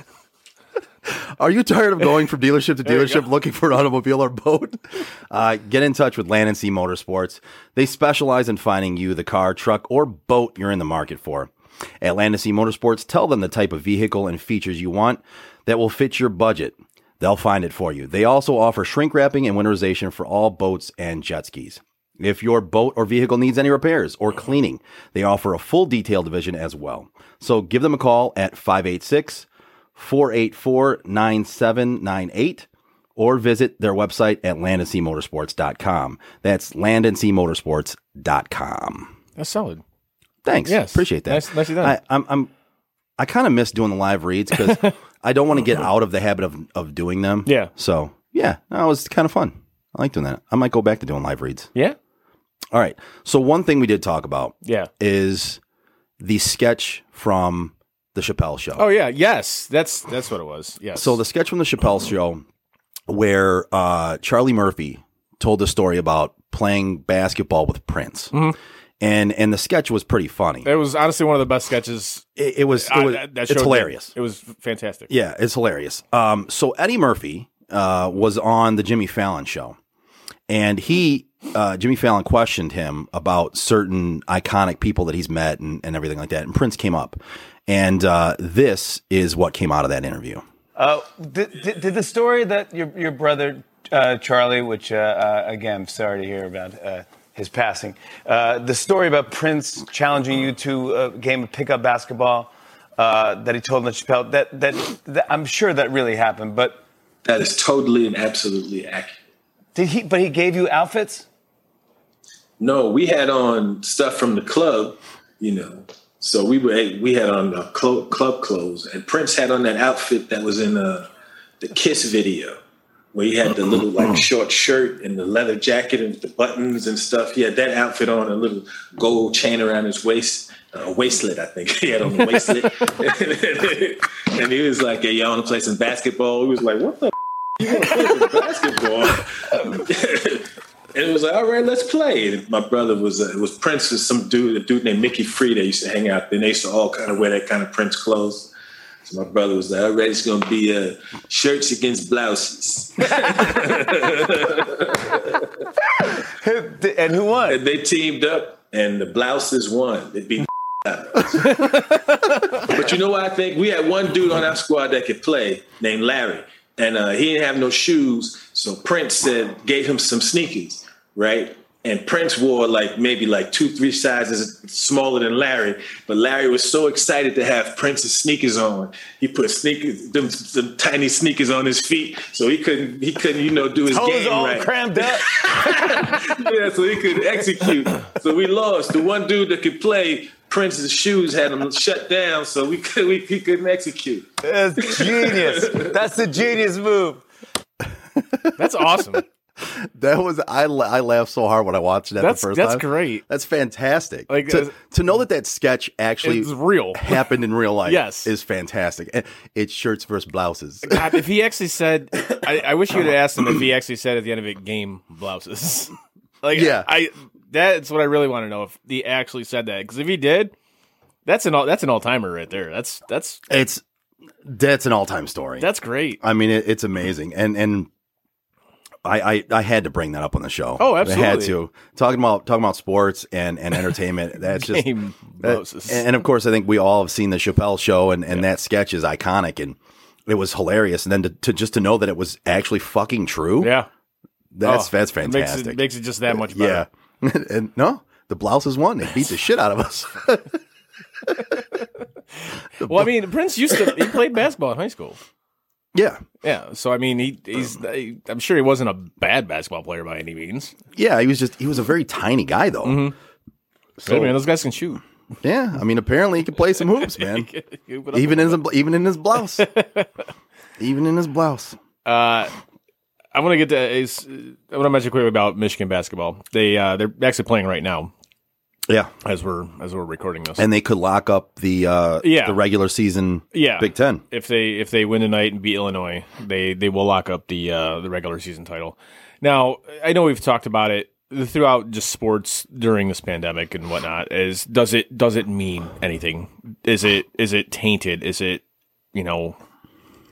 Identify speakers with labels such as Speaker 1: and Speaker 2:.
Speaker 1: Are you tired of going from dealership to
Speaker 2: There you
Speaker 1: dealership looking for an automobile or boat? Uh, get in touch with Land and Sea Motorsports. They specialize in finding you the car, truck, or boat you're in the market for. At Land and Sea Motorsports, tell them the type of vehicle and features you want that will fit your budget. They'll find it for you. They also offer shrink wrapping and winterization for all boats and jet skis. If your boat or vehicle needs any repairs or cleaning, they offer a full detail division as well. So give them a call at 586 484 9798 or visit their website at landandseamotorsports.com. That's landandseamotorsports.com.
Speaker 2: That's solid.
Speaker 1: Thanks.
Speaker 2: Yes.
Speaker 1: Appreciate that.
Speaker 2: Nice- nicely done.
Speaker 1: I, I'm, I'm, I kind of miss doing the live reads because I don't want to get out of the habit of, of doing them. Yeah. So, yeah, no, it was kind of fun. I like doing that. I might go back to doing live reads.
Speaker 2: Yeah.
Speaker 1: All right. So, one thing we did talk about
Speaker 2: Yeah.
Speaker 1: is the sketch from the Chappelle show.
Speaker 2: Oh yeah. Yes. That's that's what it was. Yes.
Speaker 1: So the sketch from the Chappelle show where uh, Charlie Murphy told the story about playing basketball with Prince. And and the sketch was pretty funny.
Speaker 2: It was honestly one of the best sketches.
Speaker 1: It, was- it was- it's
Speaker 2: showed-
Speaker 1: hilarious.
Speaker 2: It was fantastic.
Speaker 1: Yeah, it's hilarious. Um, so Eddie Murphy uh, was on the Jimmy Fallon show, and he uh, Jimmy Fallon questioned him about certain iconic people that he's met and, and everything like that. And Prince came up, and uh, this is what came out of that interview.
Speaker 3: Uh, did, did, did the story that your, your brother uh, Charlie, which uh, uh, again, sorry to hear about uh, his passing, uh, the story about Prince challenging you to a game of pickup basketball uh, that he told on Chappelle, that, that, that I'm sure that really happened, but
Speaker 4: That is totally and absolutely accurate.
Speaker 3: did he? But he gave you outfits.
Speaker 4: No, we had on stuff from the club, you know. So we were we had on the clo- club clothes, and Prince had on that outfit that was in uh, the Kiss video, where he had the little like short shirt and the leather jacket and the buttons and stuff. He had that outfit on, a little gold chain around his waist, a waistlet, I think he had on the waistlet, and he was like, "Yeah, y'all want to play some basketball?" He was like, "What the And it was like, all right, let's play. And my brother was uh, it was Prince was some dude, a dude named Mickey Free that used to hang out. Then they used to all kind of wear that kind of Prince clothes. So my brother was like, all right, it's gonna be uh, shirts against blouses.
Speaker 3: and who won?
Speaker 4: they teamed up and the blouses won. They beat but you know what I think? We had one dude on our squad that could play named Larry, and uh, he didn't have no shoes. So Prince said, gave him some sneakers, right? And Prince wore like maybe like two, three sizes smaller than Larry. But Larry was so excited to have Prince's sneakers on. He put sneakers, them, them tiny sneakers on his feet, so he couldn't, he couldn't, you know, do his
Speaker 3: Toes
Speaker 4: game
Speaker 3: all
Speaker 4: right.
Speaker 3: crammed up.
Speaker 4: yeah, so he could execute. So we lost. The one dude that could play Prince's shoes had him shut down, so we could we he couldn't execute.
Speaker 3: That's genius. That's the genius move.
Speaker 2: That's awesome.
Speaker 1: That was I. la- I laughed so hard when I watched that
Speaker 2: That's-
Speaker 1: the first
Speaker 2: that's
Speaker 1: time. great. That's fantastic. Like
Speaker 2: uh,
Speaker 1: to, to know that that sketch actually
Speaker 2: It's real.
Speaker 1: happened in real life.
Speaker 2: Yes.
Speaker 1: is fantastic. And it's shirts versus blouses.
Speaker 2: God, if he actually said, I, I wish you would have asked him if he actually said at the end of it, game blouses. like,
Speaker 1: Yeah.
Speaker 2: I that's what I really want to know if he actually said that because if he did, that's an all that's an all timer right there. That's that's
Speaker 1: It's that's an all time story.
Speaker 2: that's great.
Speaker 1: I mean, it, it's amazing, and and I, I I had to bring that up on the show.
Speaker 2: Oh,
Speaker 1: I had
Speaker 2: absolutely.
Speaker 1: to talking about talking about sports and and entertainment. That's just
Speaker 2: Game
Speaker 1: that-
Speaker 2: blouses.
Speaker 1: and, and of course, I think we all have seen the Chappelle show, and and that sketch is iconic, and it was hilarious. And then to, to just to know that it was actually fucking true.
Speaker 2: Yeah,
Speaker 1: that's
Speaker 2: Oh,
Speaker 1: that's
Speaker 2: it makes it-
Speaker 1: fantastic.
Speaker 2: Makes it, just that much better.
Speaker 1: yeah, and no, the blouses won. They beat the shit out of us.
Speaker 2: Well, I mean, Prince used to he played basketball in high school.
Speaker 1: Yeah.
Speaker 2: Yeah, so I mean, he he's he- I'm sure he wasn't a bad basketball player by any means.
Speaker 1: Yeah, he was just he was a very tiny guy though.
Speaker 2: Mm-hmm. So, man, those guys can shoot.
Speaker 1: Yeah, I mean, apparently he could play some hoops, man. even in his, even in his blouse, even in his blouse.
Speaker 2: Uh, I want to get to uh, is I want to mention quickly about Michigan basketball. They uh, they're actually playing right now
Speaker 1: Yeah,
Speaker 2: as we're as we're recording this.
Speaker 1: and they could lock up the uh,
Speaker 2: Yeah.
Speaker 1: the regular season
Speaker 2: yeah,
Speaker 1: Big Ten.
Speaker 2: If they if they win tonight and beat Illinois, they they will lock up the uh, the regular season title. Now I know we've talked about it throughout just sports during this pandemic and whatnot. Is does it does it mean anything? Is it is it tainted? Is it you know